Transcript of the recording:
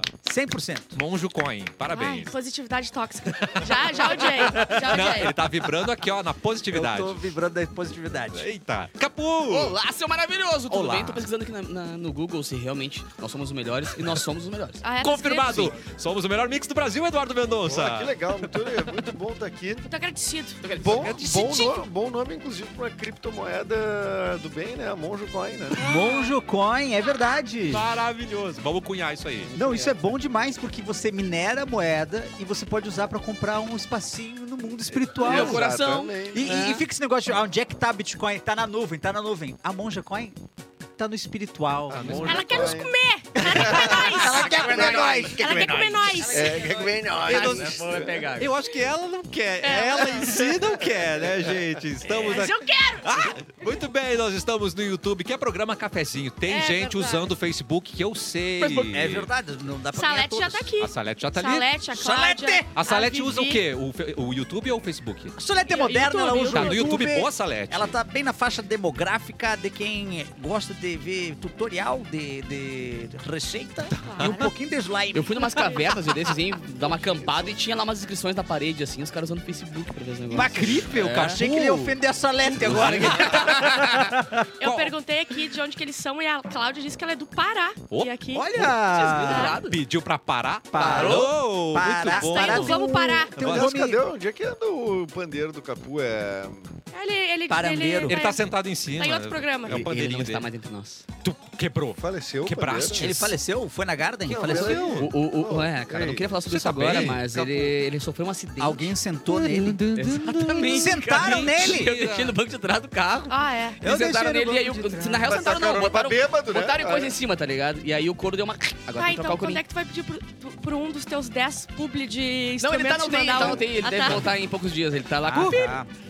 100%. Monjo Coin, Ai, parabéns. positividade tóxica. Já, já odiei. Já Não, ele odiei. tá vibrando aqui, ó, na positividade. Eu tô vibrando da positividade. Eita! Capu! Olá, seu maravilhoso! Tudo Olá. bem? Tô pesquisando aqui na- na- no Google se realmente nós somos os melhores e nós somos os melhores. Ah, é, Confirmado! escrevo, Somos o melhor mix do Brasil, Eduardo Mendonça! Olha, que legal, muito, muito bom estar aqui. sim. Tô agradecido. Bom, É de bom, sentido. nome, bom nome, inclusive, para criptomoeda do bem, né? A Monjo Coin, né? Monjo Coin, é verdade. Maravilhoso! Vamos cunhar isso aí. Não, isso é bom demais porque você minera a moeda e você pode usar pra comprar um espacinho no mundo espiritual. Meu coração. Exatamente. E, né? e- e fica esse negócio de ah, onde é que tá a Bitcoin? Tá na nuvem, tá na nuvem. A Monja Coin tá no espiritual. A Monjo Ela quer nos Coin. comer. Ela quer comer nós. Ela quer comer nós. É, quer comer nós. Eu né? não- Eu acho que ela não quer. É. Ela em si não quer, né, gente? Estamos Mas aqui. eu quero. Ah, muito bem, nós estamos no YouTube, que é programa Cafezinho. Tem É gente verdade. usando o Facebook que eu sei. É verdade, não dá pra Salete já tá aqui. A Salete já tá ali. Salete, a Cláudia. Salete! A Salete Vivi. usa o quê? O, fe- o YouTube ou o Facebook? A Solete é moderna, ela usa YouTube, Tá no o YouTube, boa Salete. Ela tá bem na faixa demográfica de quem gosta de ver tutorial de, de receita e um pouquinho de slime. Eu fui numas cavernas eu desses, hein? Dar uma acampada e tinha lá umas inscrições na parede, assim, os caras usando o Facebook pra ver os negócios. Macrível, É. Tá cara. Achei que ele ia ofender a Salete agora. Eu perguntei aqui de onde que eles são e a Cláudia disse que ela é do Pará. Oh, e aqui... Olha! Pediu pra parar? Parou! Parou. Pará, Muito bom. Tá Pará indo, tem vamos um- parar. Tem um Aliás, cadê? nome... Onde é que anda o pandeiro do Capu? É... Ele, ele, Parandeiro. Ele tá sentado em cima. Tá em outro programa. É o Ele não pandeirinho está dele. mais entre nós. Tu quebrou. Faleceu o Quebraste. pandeiro? Ele faleceu? Foi na Garden? Não, faleceu? ele- O, o, o- Oh, é, cara, eu não ei. queria falar sobre Você isso tá agora, bem? mas ele, ele sofreu um acidente. Alguém sentou nele. Exatamente. Sentaram cara. nele? Eu deixei no banco de trás do carro. Ah, é. Eu Eles sentaram deixei nele no e aí. banco de o- trás. Na real, Passaram sentaram não. pra Botaram, bêbado, né? botaram coisa Ah. em cima, tá ligado? E aí o couro deu uma. Agora tá, tem que trocar então o quando corinho. é que tu vai pedir pro, pro- pra um dos teus 10 publi de Não, ele tá instrumentos não tem, te ele mandar tá um- não tem. Ele Ah, deve tá. voltar em poucos dias. Ele tá lá com. Ah, tá.